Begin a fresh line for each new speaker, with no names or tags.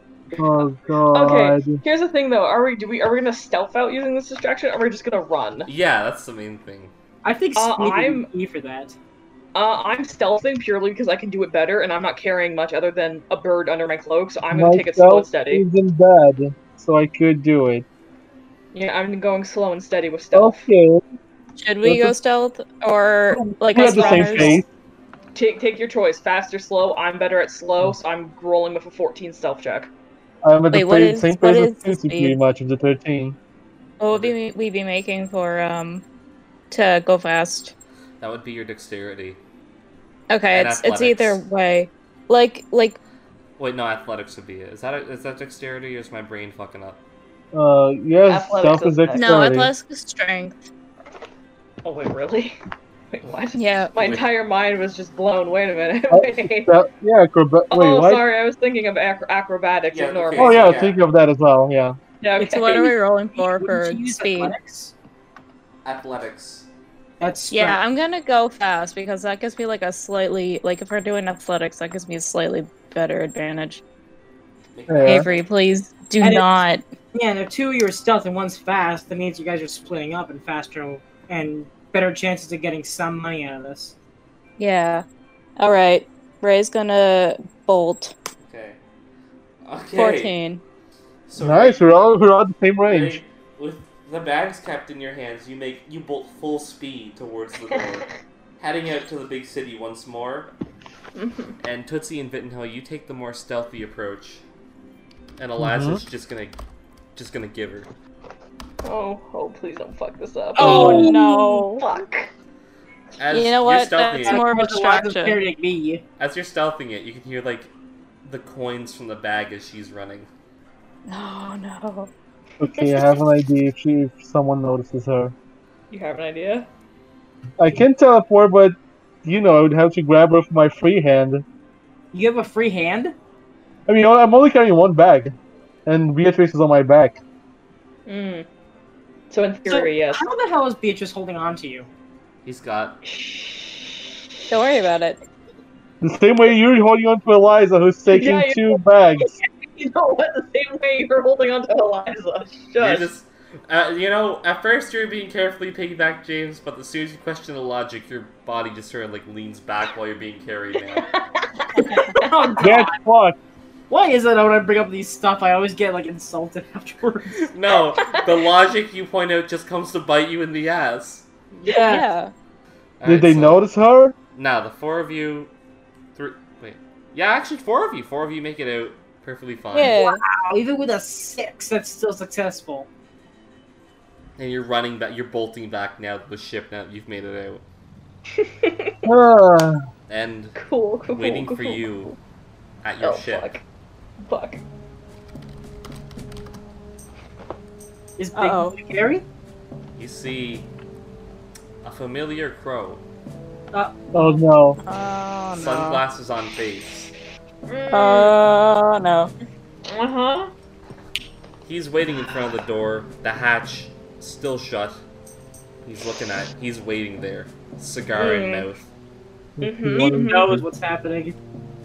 Oh god.
Okay, here's the thing though: are we do we are we gonna stealth out using this distraction, or are we just gonna run?
Yeah, that's the main thing.
I think
Uh,
Speed would
I'm-
be for that.
Uh, I'm stealthing purely because I can do it better, and I'm not carrying much other than a bird under my cloak, so I'm gonna take it slow and
Myself
steady.
is in bed, so I could do it.
Yeah, I'm going slow and steady with stealth.
Okay.
Should we go stealth or like
We
as
have the same
runners?
face.
Take take your choice, fast or slow. I'm better at slow, so I'm rolling with a 14 stealth check.
I'm at
Wait,
the
what
pa-
is-
same
what
place
is
as
the
Lucy, pretty
speed?
much. I'm the 13.
What would we, we be making for um to go fast?
That would be your dexterity.
Okay,
And
it's it's
athletics.
either way. Like like
Wait, no, athletics would be it. Is that a, is that dexterity or is my brain fucking up?
Uh, yes,
Athletics
stealth is
is next.
dexterity.
no, athletics strength.
Oh wait, really? Wait, what?
Yeah.
My
Wait.
entire mind was just blown. Wait a minute.
Oh,
Wait.
That- yeah, acrobat. Wait,
oh,
what?
sorry. I was thinking of ac- acrobatics.
Yeah,
Ignore
okay.
me.
Oh yeah,
Yeah.
think of that as well. Yeah.
Yeah, okay.
So what are we rolling for
Wouldn't
for
you use
speed?
athletics?
Athletics.
That's strength.
Yeah, I'm gonna go fast because that gives me like a slightly like if we're doing athletics, that gives me a slightly better advantage.
Make
Yeah.
Avery, please do
And it's-
not.
Yeah, and if two of you are stealth and one's fast, that means you guys are splitting up and faster and better chances of getting some money out of this.
Yeah. All right. Ray's gonna bolt.
Okay. Okay.
Fourteen.
So
nice. We're all we're all at the same
Ray-
range.
Ray, with the bags kept in your hands, you make you bolt full speed towards the door, heading out to the big city once more.
Mhm.
And Tootsie and Vittenhill, you take the more stealthy approach, and
Mm-hmm.
Eliza's just gonna just gonna give her.
Oh, oh, please don't fuck this up.
Oh, no.
Fuck.
As
You know
you're
what?
stealthing
That's
it-
more of a
Because Eliza's
distraction.
carrying me.
As you're stealthing it, you can hear like the coins from the bag as she's running.
No, Oh, no.
Okay, I have an idea if, she, if someone notices her.
You have an idea?
I can teleport, but you know, I would have to grab her with my free hand.
You have a free hand?
I mean, I'm only carrying one bag, and Beatrice is on my back.
Mm. So in
So,
theory, yes.
How the hell is Beatrice holding on to you?
He's got.
Don't worry about it.
The same way you're holding on to Eliza, who's taking
Yeah, you-
two bags.
You know what? The same way you're holding on to Eliza.
You're
Shush.
just. Uh, you know, at first you're being carefully piggybacked, James, but as soon as you question the logic, your body just sort of like leans back while you're being carried now.
Oh, God.
Get fucked.
Why is it that when I bring up these stuff, I always get like insulted afterwards?
no, the logic you point out just comes to bite you in the ass.
Yeah.
Yeah.
Did
Alright,
they
so-
notice her?
Now the four of you, three. Wait, yeah, actually four of you. Four of you make it out perfectly fine.
Yeah.
Even with a six, that's still successful.
And you're running back. You're bolting back now to the ship. Now that you've made it out,
Ah,
and
cool, cool.
waiting
cool,
for
cool.
you at your
Oh,
ship.
fuck. Fuck.
Is Big
Uh-oh.
Blue Carry?
You see a familiar crow,
oh no.
Oh no.
sunglasses on face.
Mm,
Oh no.
uh huh.
He's waiting in front of the door. The hatch still shut. He's looking at. He's waiting there, cigar in
Mm.
mouth.
Mhm.
He
Mm-hmm.
Mm-hmm.
knows what's happening.